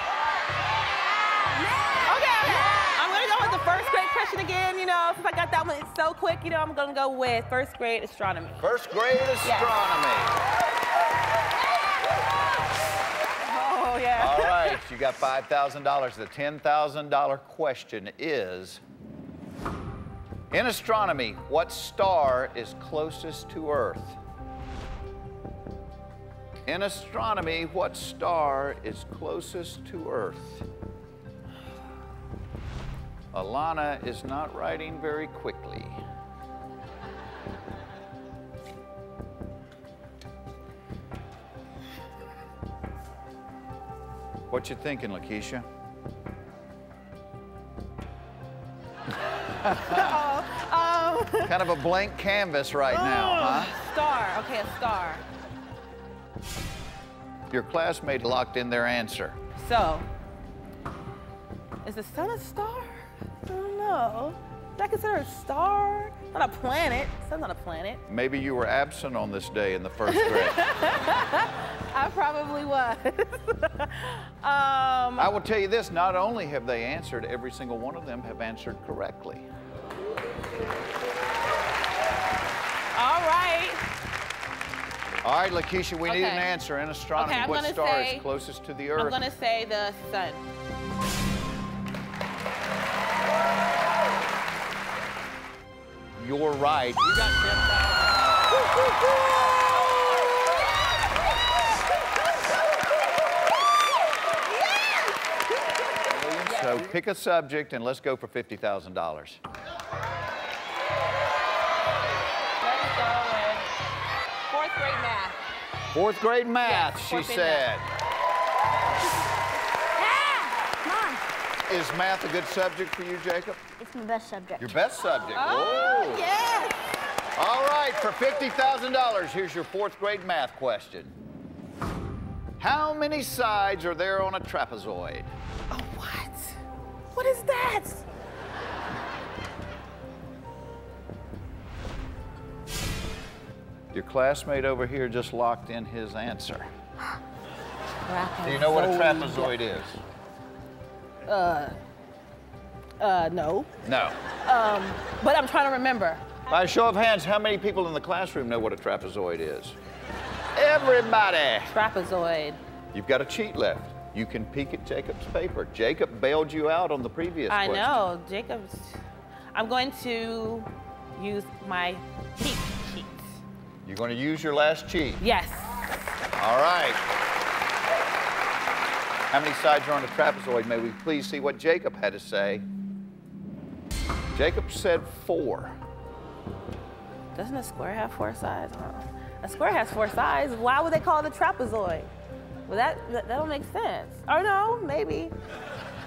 I'm gonna go with the first grade question again. You know, since I got that one it's so quick, you know, I'm gonna go with first grade astronomy. First grade astronomy. Oh yeah. All right, you got $5,000. The $10,000 question is, in astronomy, what star is closest to Earth? In astronomy, what star is closest to Earth? Alana is not writing very quickly. What you thinking, Lakisha? Um, kind of a blank canvas right now, huh? Star. Okay, a star. Your classmate locked in their answer. So, is the sun a star? I don't know. Is that considered a star? Not a planet. Sun's not a planet. Maybe you were absent on this day in the first grade. I probably was. um, I will tell you this, not only have they answered, every single one of them have answered correctly. All right, Lakisha, we need an answer in astronomy. Okay, what star say- is closest to the Earth? I'm gonna say the sun. You're right. You got $10,000. So pick a subject and let's go for $50,000. Fourth grade math, Yes, she grade said. Come on. Is math a good subject for you, Jacob? It's my best subject. Your best subject. Oh, Whoa. yes. All right, for $50,000, here's your fourth grade math question. How many sides are there on a trapezoid? Oh, what? What is that? Your classmate over here just locked in his answer. Do you know what a trapezoid is? Uh, uh, no. No. Um, But I'm trying to remember. By a show of hands, how many people in the classroom know what a trapezoid is? Everybody. Trapezoid. You've got a cheat left. You can peek at Jacob's paper. Jacob bailed you out on the previous I question. know, Jacob's. I'm going to use my sheet. You're going to use your last cheat. Yes. All right. How many sides are on a trapezoid? May we please see what Jacob had to say? Jacob said four. Doesn't a square have four sides? A square has four sides. Why would they call it a trapezoid? Well, that, that, that don't make sense. Or no, maybe.